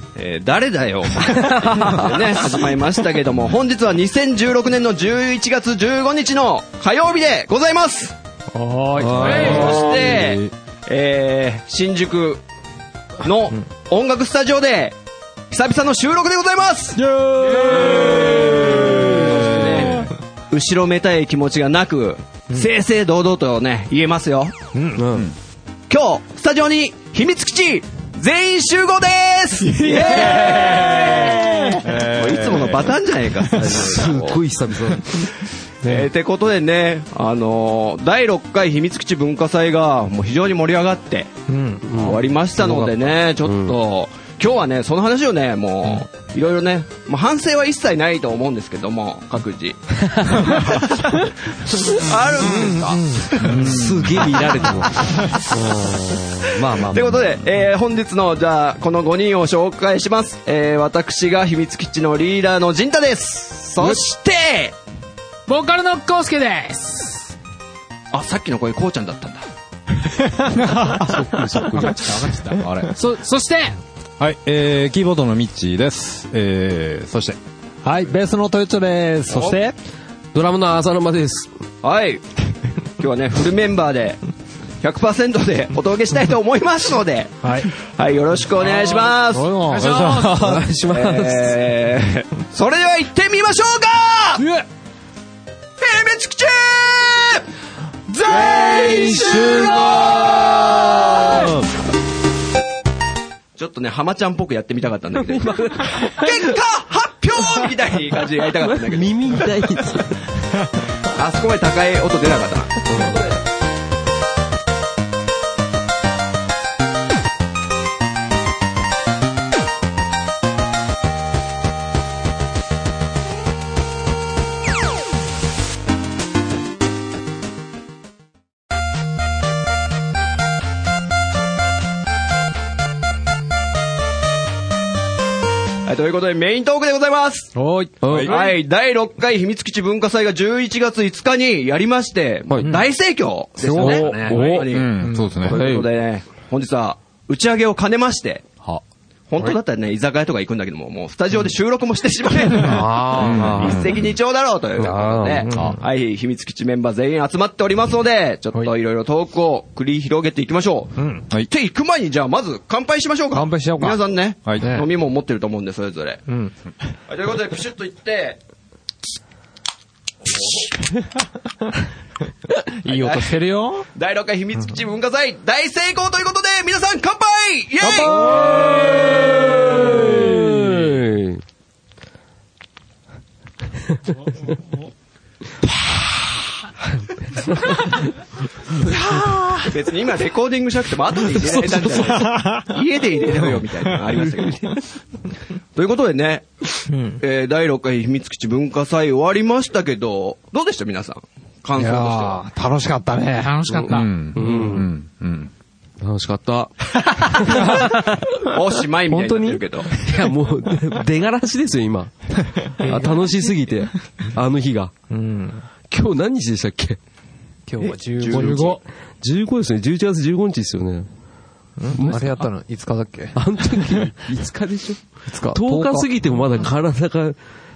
えー誰だよ、お前 ね、始まりましたけども、本日は2016年の11月15日の火曜日でございますはそして、えー新宿の音楽スタジオで、久々の収録でございますね後ろめたい気持ちがなく、正々堂々とね、言えますよ。今日、スタジオに秘密基地全員集合ですイエーイいつものパターンじゃねえか、すっごい久々 えー、てことでね、あのー第6回秘密基地文化祭がもう非常に盛り上がって、終わりましたのでね、ちょっと、今日はね、その話をね、もう、いろいろね、もう反省は一切ないと思うんですけども、各自。 あるんですか、すげえ見られてもまあまあということで、えー本日の、じゃあ、この5人を紹介します。えー私が秘密基地のリーダーの陣太です。そして、ボーカルのコウスケですあ、さっきの声、こうちゃんだったんだ。そ、そして、はい、えー、キーボードのミッチーです。えー、そして、はいベースのトヨッチョですそしてドラムの浅沼です。はい。今日はね、フルメンバーで、100%でお届けしたいと思いますので、はいはい、よろしくお願いします。お願いしますお願いしまえー、それでは行ってみましょうか秘密基地全員集合ちょっとね、浜ちゃんっぽくやってみたかったんだ けど、結果発表みたいな感じでやりたかったんだけど、耳痛いです。あそこまで高い音出なかったな。はい、ということでメイントークでございますはいはい、第6回秘密基地文化祭が11月5日にやりまして、はい大盛況でしたね。ね本当にうん、そうですね。ということでね、本日は打ち上げを兼ねまして、は、本当だったらね、居酒屋とか行くんだけども、もうスタジオで収録もしてしまえ。あ一石二鳥だろうということで、はい、秘密基地メンバー全員集まっておりますので、ちょっといろいろトークを繰り広げていきましょう。んはいって行く前に、じゃあまず乾杯しましょうか。乾杯しようか皆さんね、はいね飲み物持ってると思うんで、それぞれ。んはい、ということで、プシュッと行って、いい音してるよ第6回秘密基地文化祭大成功ということで、皆さん乾杯イェイー別に今レコーディングしなくても後で入れられたみたいな。家で入れろよみたいなのありましたけど。ということでね、えー第6回秘密基地文化祭終わりましたけど、どうでした皆さん感い想としてやは。ー楽しかったね楽しかった。うん、うん、うん。楽しかった。おしまいみたいになってるけど。いや、もう、出がらしですよ、今。あ楽しすぎて、あの日が。うん今日何日でしたっけ今日は15日 ?15 ですね、11月15日ですよね。あれやったのいつかだっけあの時、5日でしょいつか ?10 日過ぎてもまだ体が